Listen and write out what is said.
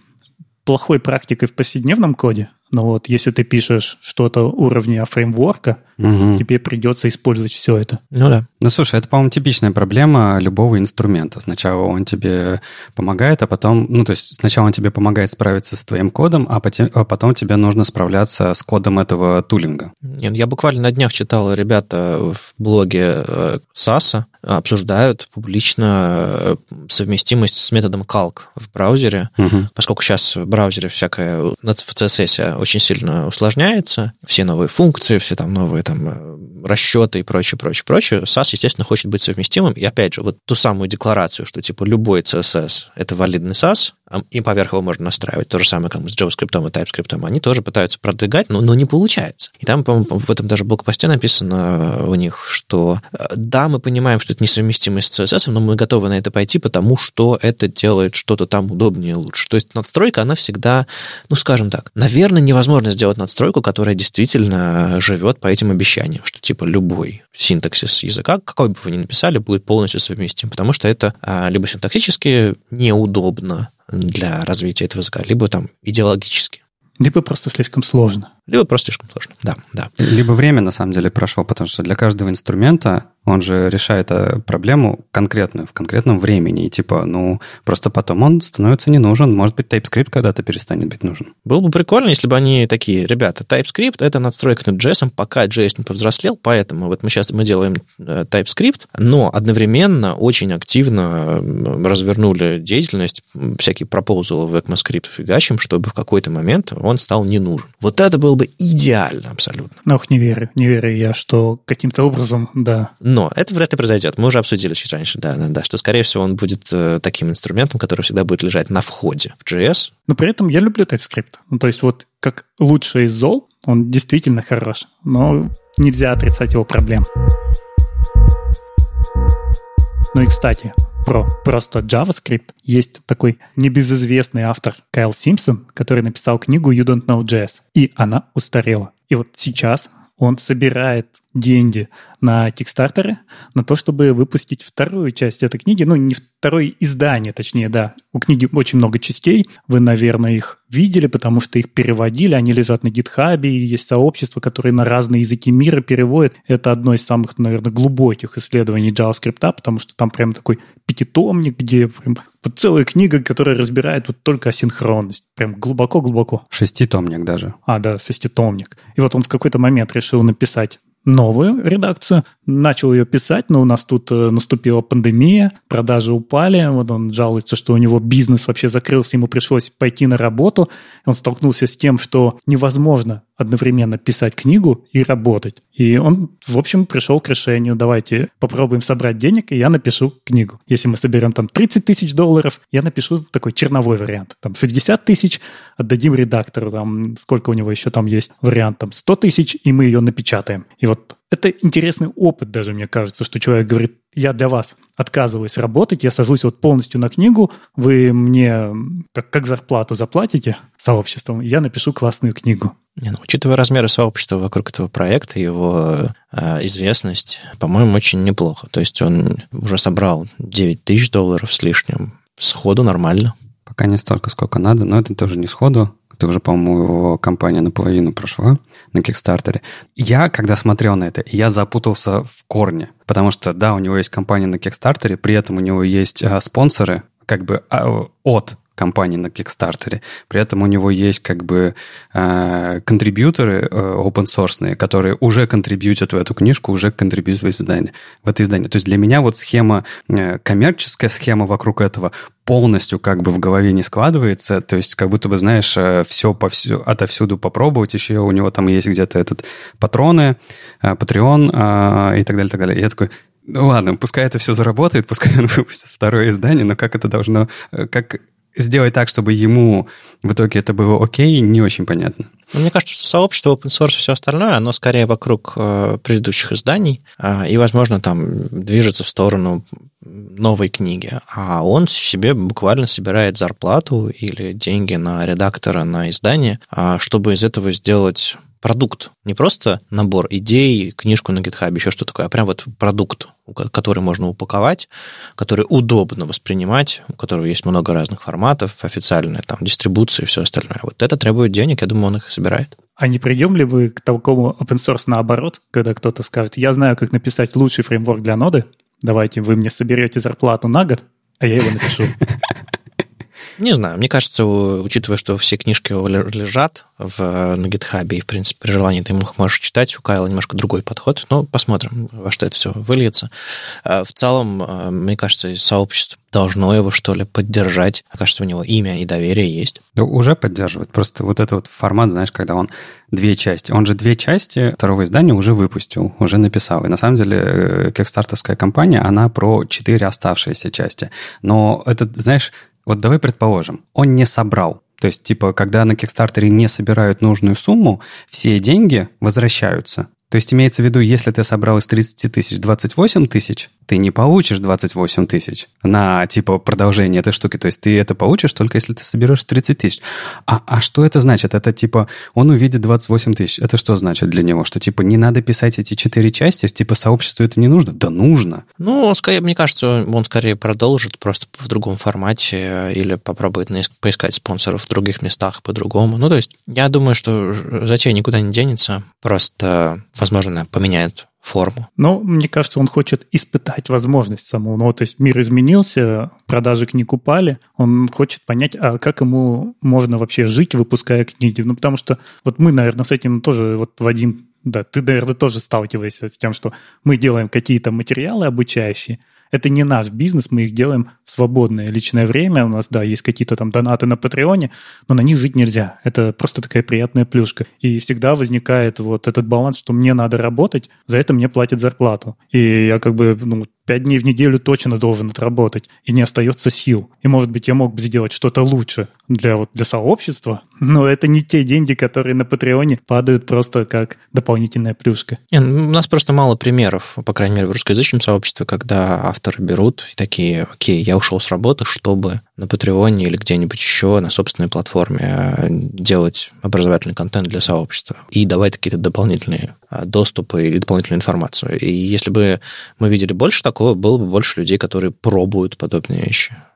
плохой практикой в повседневном коде, но вот если ты пишешь что-то уровня фреймворка, угу. тебе придется использовать все это. Ну да. Ну слушай, это, по-моему, типичная проблема любого инструмента. Сначала он тебе помогает, а потом, ну то есть сначала он тебе помогает справиться с твоим кодом, а потом, а потом тебе нужно справляться с кодом этого тулинга. Нет, я буквально на днях читал ребята в блоге САСа, э, обсуждают публично э, совместимость с методом calc в браузере, угу. поскольку сейчас в браузере всякое в CSS очень сильно усложняется, все новые функции, все там новые там э, расчеты и прочее, прочее, прочее, SAS, естественно, хочет быть совместимым. И опять же, вот ту самую декларацию, что типа любой CSS — это валидный SAS, и поверх его можно настраивать. То же самое, как с JavaScript и TypeScript. Они тоже пытаются продвигать, но, но не получается. И там, по-моему, в этом даже блокпосте написано у них, что э, да, мы понимаем, что это несовместимо с CSS, но мы готовы на это пойти, потому что это делает что-то там удобнее и лучше. То есть надстройка, она всегда, ну, скажем так, наверное, невозможно сделать надстройку, которая действительно живет по этим обещаниям, что типа любой синтаксис языка, какой бы вы ни написали, будет полностью совместим, потому что это а, либо синтаксически неудобно, для развития этого языка, либо там идеологически. Либо просто слишком сложно. Либо просто слишком сложно, да, да. Либо время, на самом деле, прошло, потому что для каждого инструмента он же решает э, проблему конкретную, в конкретном времени. И типа, ну, просто потом он становится не нужен. Может быть, TypeScript когда-то перестанет быть нужен. Было бы прикольно, если бы они такие, ребята, TypeScript — это надстройка над JS, пока JS не повзрослел, поэтому вот мы сейчас мы делаем э, TypeScript, но одновременно очень активно развернули деятельность, всякие пропозалы в ECMAScript фигачим, чтобы в какой-то момент он стал не нужен. Вот это было бы идеально абсолютно. Ох, не верю, не верю я, что каким-то образом, да. Но это вряд ли произойдет. Мы уже обсудили чуть раньше, да, да, да, что, скорее всего, он будет э, таким инструментом, который всегда будет лежать на входе в JS. Но при этом я люблю TypeScript. Ну, то есть вот как лучший из зол, он действительно хорош, но нельзя отрицать его проблем. Ну и, кстати, про просто JavaScript есть такой небезызвестный автор Кайл Симпсон, который написал книгу You Don't Know JS, и она устарела. И вот сейчас он собирает деньги на Кикстартере на то, чтобы выпустить вторую часть этой книги. Ну, не второе издание, точнее, да. У книги очень много частей. Вы, наверное, их видели, потому что их переводили. Они лежат на гитхабе, и есть сообщество, которое на разные языки мира переводит. Это одно из самых, наверное, глубоких исследований JavaScript, потому что там прям такой пятитомник, где прям вот целая книга, которая разбирает вот только асинхронность. Прям глубоко-глубоко. Шеститомник даже. А, да, шеститомник. И вот он в какой-то момент решил написать новую редакцию, начал ее писать, но у нас тут э, наступила пандемия, продажи упали, вот он жалуется, что у него бизнес вообще закрылся, ему пришлось пойти на работу, он столкнулся с тем, что невозможно одновременно писать книгу и работать. И он, в общем, пришел к решению, давайте попробуем собрать денег, и я напишу книгу. Если мы соберем там 30 тысяч долларов, я напишу такой черновой вариант. Там 60 тысяч отдадим редактору, там сколько у него еще там есть вариант, там 100 тысяч, и мы ее напечатаем. И вот это интересный опыт даже, мне кажется, что человек говорит, я для вас отказываюсь работать, я сажусь вот полностью на книгу, вы мне как, как зарплату заплатите сообществом, я напишу классную книгу. Не, ну, учитывая размеры сообщества вокруг этого проекта, его э, известность, по-моему, очень неплохо. То есть он уже собрал 9 тысяч долларов с лишним. Сходу нормально. Пока не столько, сколько надо, но это тоже не сходу. Это уже, по-моему, его компания наполовину прошла на Кикстартере. Я, когда смотрел на это, я запутался в корне. Потому что, да, у него есть компания на Кикстартере, при этом у него есть а, спонсоры, как бы а, от компании на Кикстартере. При этом у него есть как бы э, контрибьюторы э, open source, которые уже контрибьютят в эту книжку, уже контрибьютят в издание. В это издание. То есть для меня вот схема, э, коммерческая схема вокруг этого полностью как бы в голове не складывается. То есть как будто бы, знаешь, все повсю, отовсюду попробовать. Еще у него там есть где-то этот патроны, Patreon и так далее, так далее. Я такой, Ну ладно, пускай это все заработает, пускай он выпустит второе издание, но как это должно... Как сделать так, чтобы ему в итоге это было окей, не очень понятно. Ну, мне кажется, что сообщество open source и все остальное, оно скорее вокруг э, предыдущих изданий, э, и, возможно, там движется в сторону новой книги, а он себе буквально собирает зарплату или деньги на редактора, на издание, э, чтобы из этого сделать продукт. Не просто набор идей, книжку на GitHub, еще что такое, а прям вот продукт, который можно упаковать, который удобно воспринимать, у которого есть много разных форматов, официальная там дистрибуция и все остальное. Вот это требует денег, я думаю, он их и собирает. А не придем ли вы к такому open source наоборот, когда кто-то скажет, я знаю, как написать лучший фреймворк для ноды, давайте вы мне соберете зарплату на год, а я его напишу. Не знаю, мне кажется, учитывая, что все книжки лежат в, на GitHub, и, в принципе, при желании ты их можешь читать, у Кайла немножко другой подход, но посмотрим, во что это все выльется. А, в целом, а, мне кажется, сообщество должно его, что ли, поддержать. Кажется, у него имя и доверие есть. Да, уже поддерживает. Просто вот этот вот формат, знаешь, когда он две части. Он же две части второго издания уже выпустил, уже написал. И на самом деле э, кикстартовская компания, она про четыре оставшиеся части. Но это, знаешь, вот давай предположим, он не собрал. То есть, типа, когда на Кикстартере не собирают нужную сумму, все деньги возвращаются. То есть имеется в виду, если ты собрал из 30 тысяч 28 тысяч, ты не получишь 28 тысяч на, типа, продолжение этой штуки. То есть ты это получишь только если ты соберешь 30 тысяч. А, а что это значит? Это, типа, он увидит 28 тысяч. Это что значит для него? Что, типа, не надо писать эти четыре части? Типа, сообществу это не нужно? Да нужно. Ну, скорее, мне кажется, он скорее продолжит просто в другом формате э, или попробует поискать спонсоров в других местах по-другому. Ну, то есть я думаю, что затея никуда не денется. Просто возможно, поменяет форму. Ну, мне кажется, он хочет испытать возможность саму. Ну, то есть мир изменился, продажи книг упали, он хочет понять, а как ему можно вообще жить, выпуская книги. Ну, потому что вот мы, наверное, с этим тоже, вот Вадим, да, ты, наверное, тоже сталкиваешься с тем, что мы делаем какие-то материалы обучающие, это не наш бизнес, мы их делаем в свободное личное время. У нас, да, есть какие-то там донаты на Патреоне, но на них жить нельзя. Это просто такая приятная плюшка. И всегда возникает вот этот баланс, что мне надо работать, за это мне платят зарплату. И я как бы, ну, пять дней в неделю точно должен отработать, и не остается сил. И, может быть, я мог бы сделать что-то лучше для, вот, для сообщества, но это не те деньги, которые на Патреоне падают просто как дополнительная плюшка. Не, ну, у нас просто мало примеров, по крайней мере, в русскоязычном сообществе, когда авторы берут и такие, окей, я ушел с работы, чтобы на Патреоне или где-нибудь еще на собственной платформе э, делать образовательный контент для сообщества и давать какие-то дополнительные э, доступы или дополнительную информацию. И если бы мы видели больше такого, было бы больше людей, которые пробуют подобные вещи.